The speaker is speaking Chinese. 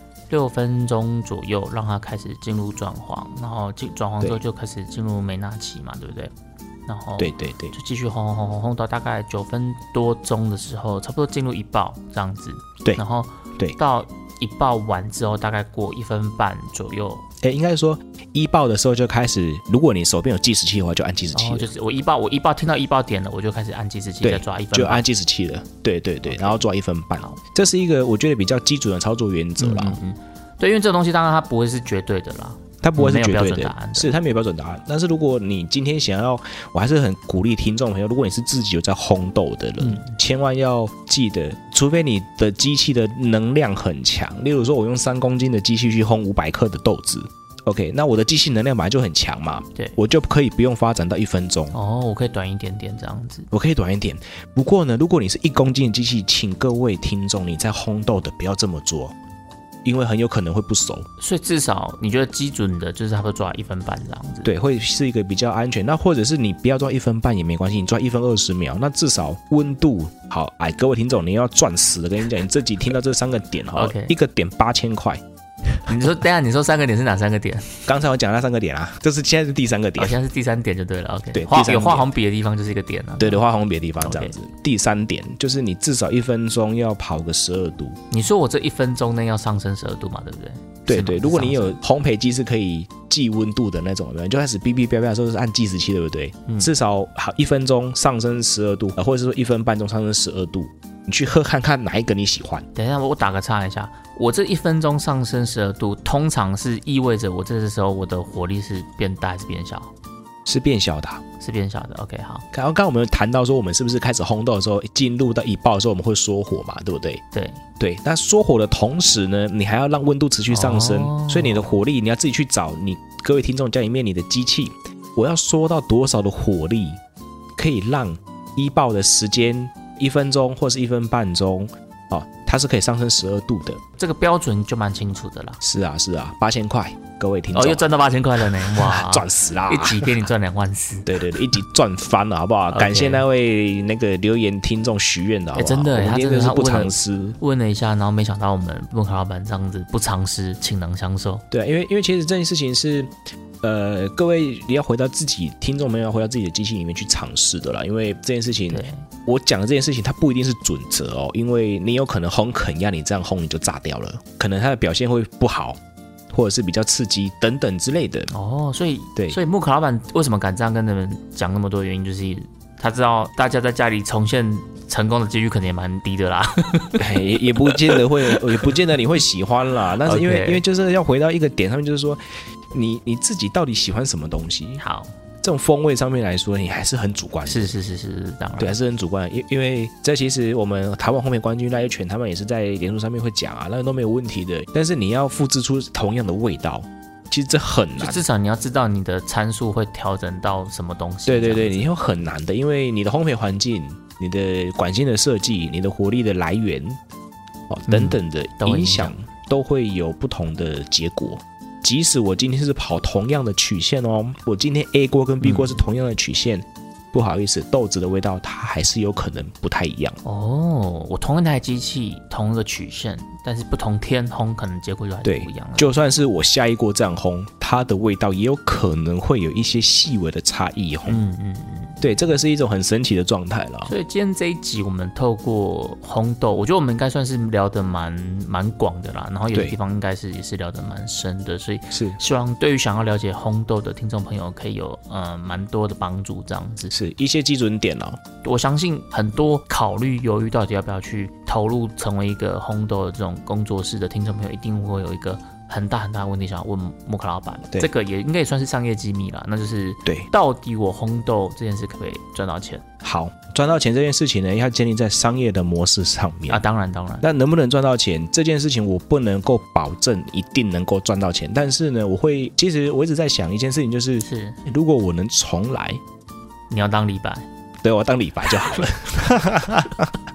六分钟左右，让它开始进入转黄，然后进转黄之后对就开始进入梅纳奇嘛，对不对？然后对对对就继续烘烘烘烘烘到大概九分多钟的时候，差不多进入一爆这样子。对然后对到一爆完之后，大概过一分半左右，哎，应该说一爆的时候就开始，如果你手边有计时器的话，就按计时器然后了。就是我一爆，我一爆听到一爆点了，我就开始按计时器对再抓一分半，就按计时器了，对对对，然后抓一分半好，这是一个我觉得比较基础的操作原则啦，嗯嗯嗯对，因为这个东西当然它不会是绝对的啦，它不会是没有绝标对准答的案，的是它没有标准答案。但是如果你今天想要，我还是很鼓励听众朋友，如果你是自己有在烘豆的人，嗯千万要记得，除非你的机器的能量很强，例如说我用三公斤的机器去烘五百克的豆子。OK，那我的机器能量本来就很强嘛，对我就可以不用发展到一分钟，哦，我可以短一点点这样子。我可以短一点。不过呢，如果你是一公斤的机器，请各位听众，你在烘豆的不要这么做，因为很有可能会不熟，所以至少你觉得基准的就是差不多抓一分半这样子。，对，会是一个比较安全。那或者是你不要抓一分半也没关系，你抓一分二十秒，那至少温度好。哎，各位听众，你要赚死了，跟你讲，你这集听到这三个点哈 OK 一个点八千块。你说等一下你说三个点是哪三个点？刚才我讲那三个点啊，这是现在是第三个好点。像是第三点就对了。OK，对画第三有点画红笔的地方就是一个点啊。对的，画红别的地方 OK 这样子。第三点就是你至少一分钟要跑个十二度。你说我这一分钟内要上升十二度嘛，对不对？对是吗对，如果你，是有上烘焙机是可以记温度的那种，有没有？你就开始哔哔叭叭的时候是按计时器，对不对？嗯至少好一分钟上升十二度，呃或者是说一分半钟上升十二度，你去喝看看哪一个你喜欢。升等一下我我打个岔一下，我这一分钟上升十二度，通常是意味着我这个时候我的火力是变大还是变小？是变小的啊、是变小的。OK，好，刚刚刚我们有谈到说，我们是不是开始烘豆的时候，进入到一爆的时候，我们会缩火嘛，对不对？对，对，那缩火的同时呢，你还要让温度持续上升，哦所以你的火力你要自己去找你各位听众家里面你的机器，我要缩到多少的火力，可以让一爆的时间一分钟或是一分半钟，哦，它是可以上升十二度的。这个标准就蛮清楚的啦。是啊，是啊，八千块，各位听众哦，啊，，又赚到八千块了呢，哇赚死啦！一集给你赚两万四。 对对对，一集赚翻了，好不好？ OK 感谢那位那个留言听众许愿的，好不好？哎真的我们他真真的的是他不为了藏私。问了一下，然后没想到我们问卡老板这样子不尝试，倾囊相授。对啊，因为因为其实这件事情是，呃，各位你要回到自己听众们要回到自己的机器里面去尝试的啦。因为这件事情，对，我讲的这件事情，它不一定是准则哦，因为你有可能烘肯亚，你这样烘你就炸掉了，可能它的表现会不好，或者是比较刺激等等之类的。 哦，所以对所以木卡老板为什么敢这样跟你们讲那么多？原因就是他知道大家在家里重现成功的几率可能也蛮 低的啦。哎也也不见得会，也不见得你会喜欢啦。但是因为 OK 因为就是要回到一个点上面，就是说，你你自己到底喜欢什么东西？好，这种风味上面来说，你还是很主观的。是是是是，是当然。对，还是很主观的，因因为这其实我们台湾后面冠军那一拳，他们也是在脸书上面会讲啊，那个都没有问题的。但是你要复制出同样的味道，其实这很就难。至少你要知道你的参数会调整到什么东西。对对这对，样子，你又很难的，因为你的烘焙环境、你的管线的设计、你的活力的来源，哦嗯等等的都会影影响响，都会有不同的结果。即使我今天是跑同样的曲线哦，我今天 A 锅跟 B 嗯锅是同样的曲线，不好意思，豆子的味道它还是有可能不太一样。哦，我同一台机器，同一个曲线，但是不同天烘，可能结果就还是对不一样了。就算是我下一锅这样烘，它的味道也有可能会有一些细微的差异哦。嗯嗯嗯，对，这个是一种很神奇的状态了。哦所以今天这一集，我们透过烘豆，我觉得我们应该算是聊得蛮蛮广的啦。然后有些对地方应该是也是聊得蛮深的，所以是希望对于想要了解烘豆的听众朋友，可以有呃蛮多的帮助。这样子，是一些基准点哦啦，我相信很多考虑犹豫到底要不要去投入成为一个烘豆的这种工作室的听众朋友，一定会有一个很大很大的问题想要问木克老板。对这个也应该也算是商业机密啦，那就是对到底我烘豆这件事可不可以赚到钱好，赚到钱这件事情呢，要建立在商业的模式上面啊？。当然，当然，那能不能赚到钱这件事情，我不能够保证一定能够赚到钱，但是呢，我会其实我一直在想一件事情，就是是如果我能重来，你要当李白。对我当李白就好 了，